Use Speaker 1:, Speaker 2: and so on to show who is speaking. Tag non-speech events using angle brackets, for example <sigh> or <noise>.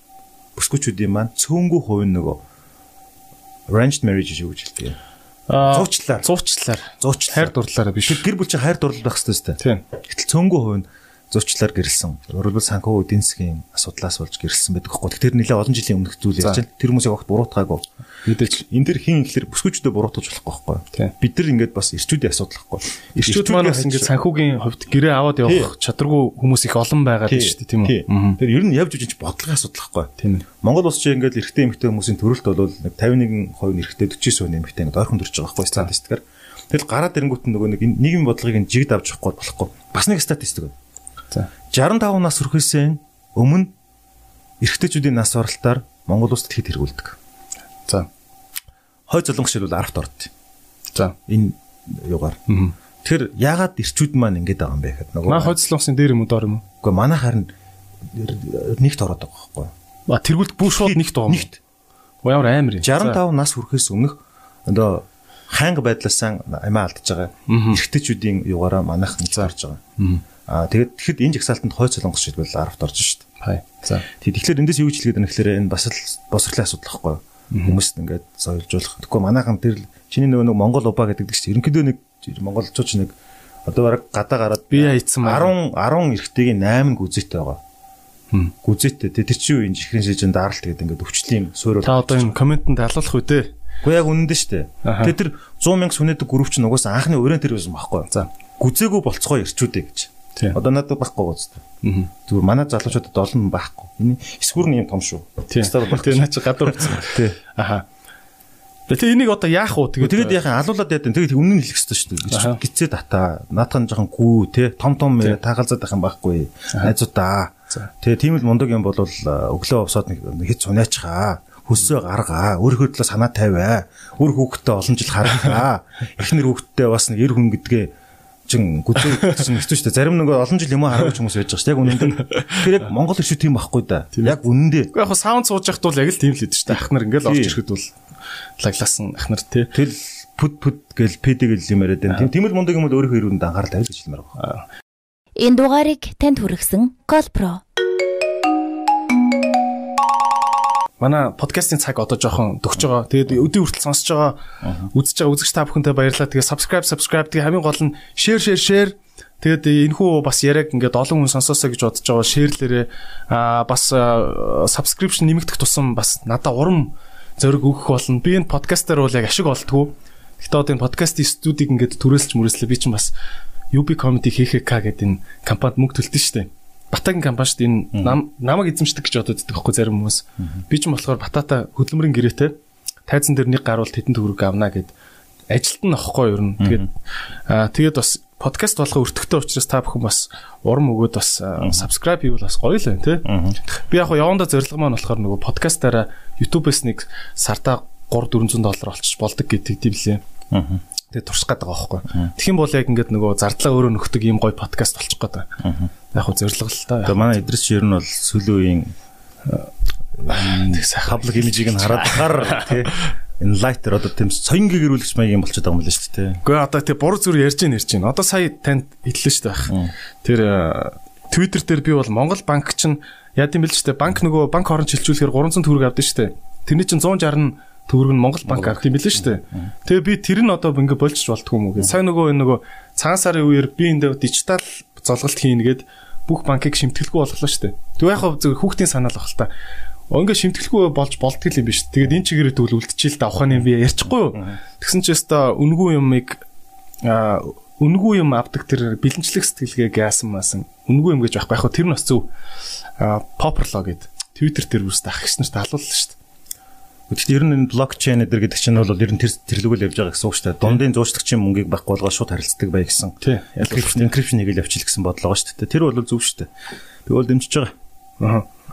Speaker 1: бүсгүүчүүдийн маань цөөнгүү хувь нь нөгөө arranged marriage гэж хэлдэг. Зуучлаар.
Speaker 2: Зуучлаар.
Speaker 1: Зуучлаар.
Speaker 2: Хайр дурлалаараа биш.
Speaker 1: Гэр бүл чинь хайр дурлал байх хэрэгтэй.
Speaker 2: Тийм.
Speaker 1: Гэтэл цөөнгөө хувь нь зуучлаар гэрэлсэн. Өөрөлдөл санхүү эдийн засгийн асуудлаас болж гэрэлсэн байдаг хгүй. Тэр нэлээ олон жилийн өмнөх зүйл яаж байна. Тэр хүмүүсийг огт буруутгаагүй.
Speaker 2: Мэдээж
Speaker 1: энэ дэр хин ихлэр бүсгүүчдээ буруутгаж болохгүй байхгүй. Бид нар ингээд бас ирчүүдийн асуудал байхгүй.
Speaker 2: Ирчүүд маань бас ингээд санхүүгийн хувьд гэрээ аваад явах чадваргүй хүмүүс их олон байгаа гэж шүү дээ тийм үү.
Speaker 1: Тэр ер нь явж үжиж бодлогын асуудал байхгүй.
Speaker 2: Тийм.
Speaker 1: Монгол улс чинь ингээд эрэгтэй эмэгтэй хүмүүсийн төрөлт бол нэг 51% эрэгтэй 49% эмэгтэй ингээд ойрхон төрж байгаа байхгүй статистикаар. Тэгэл гараад ирэнгүүт нөгөө нэг нийгмийн бодлогыг жигд авч явахгүй болохгүй. Бас нэг статистик байна.
Speaker 2: За
Speaker 1: 65 нас хүрэхээс өмнө эрэгтэйчүүдийн нас баралтаар Монгол улсад хэд хэрэгүүлдэг.
Speaker 2: За.
Speaker 1: Хой золонгос шил бол 10-т орд.
Speaker 2: За.
Speaker 1: Энэ югаар. Тэгэхээр яагаад ирчүүд маань ингэж байгаа юм бэ гэхэд
Speaker 2: нөгөө Маа хоцлонсын дээр юм уу доор юм уу?
Speaker 1: Үгүй манай харин нэгт ороод байгаа байхгүй.
Speaker 2: А тэргүүлд бүр шууд нэгт байгаа юм.
Speaker 1: Нэгт.
Speaker 2: Ямар амар юм.
Speaker 1: 65 нас хүрэхээс өмнөх одоо хаанга байдлаасаа амиа алдаж байгаа. Эрэгтэйчүүдийн югаараа манайх нэлзаарж байгаа. Аа тэгээд тэгэхэд энэ жагсаалтанд хойц солонгос шийдвэл 10-т орж шít.
Speaker 2: Хай. За.
Speaker 1: Тэгээд тэгэхээр эндээс юу хэлгээд байна гэхээр энэ бас л босрлын асуудал байхгүй юу? Хүмүүст ингээд соёлжуулах. Тэгэхгүй манайхан тэр чиний нөгөө нэг Монгол убаа гэдэг чинь ерөнхийдөө нэг монголчууд нэг одоо бараг гадаа гараад
Speaker 2: би хайцсан
Speaker 1: 10 10 эрэгтэйгийн 8 гүзээтэй байгаа. Гүзээтэй. Тэр чинь юу энэ чихрийн шижин даралт гэдэг ингээд өвчлөлийн суурь.
Speaker 2: Та одоо энэ комментэнд алуулах үү те?
Speaker 1: Гэхдээ яг үнэндээ штэ. Тэгээ тэр 100 мянга сүнэдэг групп чинь угаасаа анхны өрөөнд тэр байсан байхгүй.
Speaker 2: За.
Speaker 1: Гүзээгүү болцгоо ирчүүдээ гэж. Одоо надад байхгүй гоц. Зүгээр манай залуучуудад олон байхгүй. Энэ эсвүр нь юм том шүү.
Speaker 2: Тэгээ наа чи гадуур утсан. <laughs>
Speaker 1: Тий.
Speaker 2: Аха. Тэгээ энийг одоо яах вэ?
Speaker 1: Тэгээд тэгээд яхаа алуулаад яа гэдэг. Тэгээд өмнө нь хэлэх хэрэгтэй шүү дээ. Гицээ тата. Наатхан жоохон гүү те. Том том таагалзаад байх юм байхгүй. Найзуудаа. Тэгээ тийм л мундаг юм бол өглөө овсоод нэг хэд сунаачихаа хөсөө гаргаа, өөрийнхөө төлөө санаа тавиа, өөр хүүхдтэй олон жил харгаа. <laughs> Эхнэр хүүхдтэй бас нэг эр хүн гэдгээ чин гүзээ чинь хэцүү шүү дээ. Зарим нэг олон жил юм хараагүй хүмүүс байж байгаа шүү дээ. Яг үнэндээ. Тэр яг Монгол иршүү тийм байхгүй да. Яг үнэндээ.
Speaker 2: Яг хаа саунд сууж яхад бол яг л тийм л хэд шүү дээ. Ахнар ингээл орж ирэхэд бол лаглаасан ахнар тий.
Speaker 1: Тэл пүд пүд гэл пэдэг гэл юм яриад байна. Тийм л мундаг юм бол өөрийнхөө ирүүнд анхаарал гэж хэлмээр байна.
Speaker 3: Энэ дугаарыг танд хүргэсэн Colpro
Speaker 2: манай подкастын цаг одоо жоохон төгсөж байгаа. Тэгээд өдөө хүртэл сонсож байгаа, үзэж байгаа үзэгч та бүхэнтэй баярлалаа. Тэгээд subscribe subscribe тэгээд хамгийн гол нь share share share Тэгээд энэхүү бас яриаг ингээд олон хүн сонсоосоо гэж бодож байгаа шеэрлэрээ аа бас subscription нэмэгдэх тусам бас надад урам зориг өгөх болно. Би энэ подкастаар бол яг ашиг олдгоо. Гэхдээ одоо энэ подкастын студийг ингээд түрээсэлж мөрөслөө би чинь бас UB Comedy HHK гэдэг энэ компанид мөнгө төлтөн штэ. Батагийн компани шүү дээ энэ намайг эзэмшдэг гэж бодод байдаг байхгүй зарим хүмүүс. Би ч болохоор Батата хөдөлмөрийн гэрээтэй тайзан дээр нэг гарвал тетэн төгрөг авна гэд ажилт нь ахгүй юу ер нь. Тэгээд аа тэгээд бас подкаст болгоо өртөгтэй учраас та бүхэн бас урам өгөөд бас subscribe хийвэл бас гоё л байна тий. Би яг яванда зорилго маань болохоор нөгөө подкастаараа YouTube-с нэг сартаа 3 400 доллар олчих болдог гэдэг тийм лээ. Тэгээ турших гээд байгаа байхгүй. Тэгэх юм бол яг ингээд нөгөө зардлаа өөрөө нөхдөг ийм гоё подкаст болчих гээд байгаа. Яг хөө зориг л та.
Speaker 1: Тэгээ манай Идрис ер нь бол сүүлийн үеийн хавлаг имижийг нь хараад хар тий Enlighter одоо тийм соёнгийн гэрүүлэгч маягийн болчиход байгаа юм байна шүү дээ.
Speaker 2: Гэхдээ одоо тий буруу зүр ярьж ийн ярьж ийн. Одоо сая танд хэллээ шүү дээ. Тэр Twitter дээр би бол Монгол банк чинь яа гэм бэл шүү дээ. Банк нөгөө банк хооронд шилжүүлэхээр 300 төгрөг авдаг шүү дээ. Тэрний чинь 160 төгрөг нь Монгол банк авт юм билээ шүү дээ. Тэгээ би тэр нь одоо ингээ болчих болтгүй юм уу гэ. Сайн нөгөө нөгөө цагаан сарын үеэр би энэ дижитал золголт хийнгээд бүх банкыг шимтгэлгүй болголоо шүү дээ. Тэг яг хав зөв хүүхдийн санаал баг л та. Ингээ шимтгэлгүй болж болдго юм биш. Тэгээд энэ чигээрээ тэгвэл үлдчихил та ухааны би ярьчихгүй юу. Тэгсэн чинь өстой үнгүй юмыг үнгүй юм авдаг тэр бэлэнчлэх сэтгэлгээ яасан маасан үнгүй юм гэж байхгүй яг тэр нь бас зөв поперлоо гэд Twitter дээр үст ах гис нарт халууллаа шүү дээ.
Speaker 1: Гэхдээ ер нь энэ блокчейн эдэр гэдэг чинь бол ер нь тэр тэрлэгүүл явж байгаа гэсэн үг шүү дээ. Дундын зуучлагчийн мөнгийг байхгүй болгоод шууд харилцдаг бай гэсэн. Encryption encryption хийгээл явчихл гэсэн бодлого шүү дээ. Тэр бол зөв шүү дээ. Би бол дэмжиж байгаа.
Speaker 2: Аа.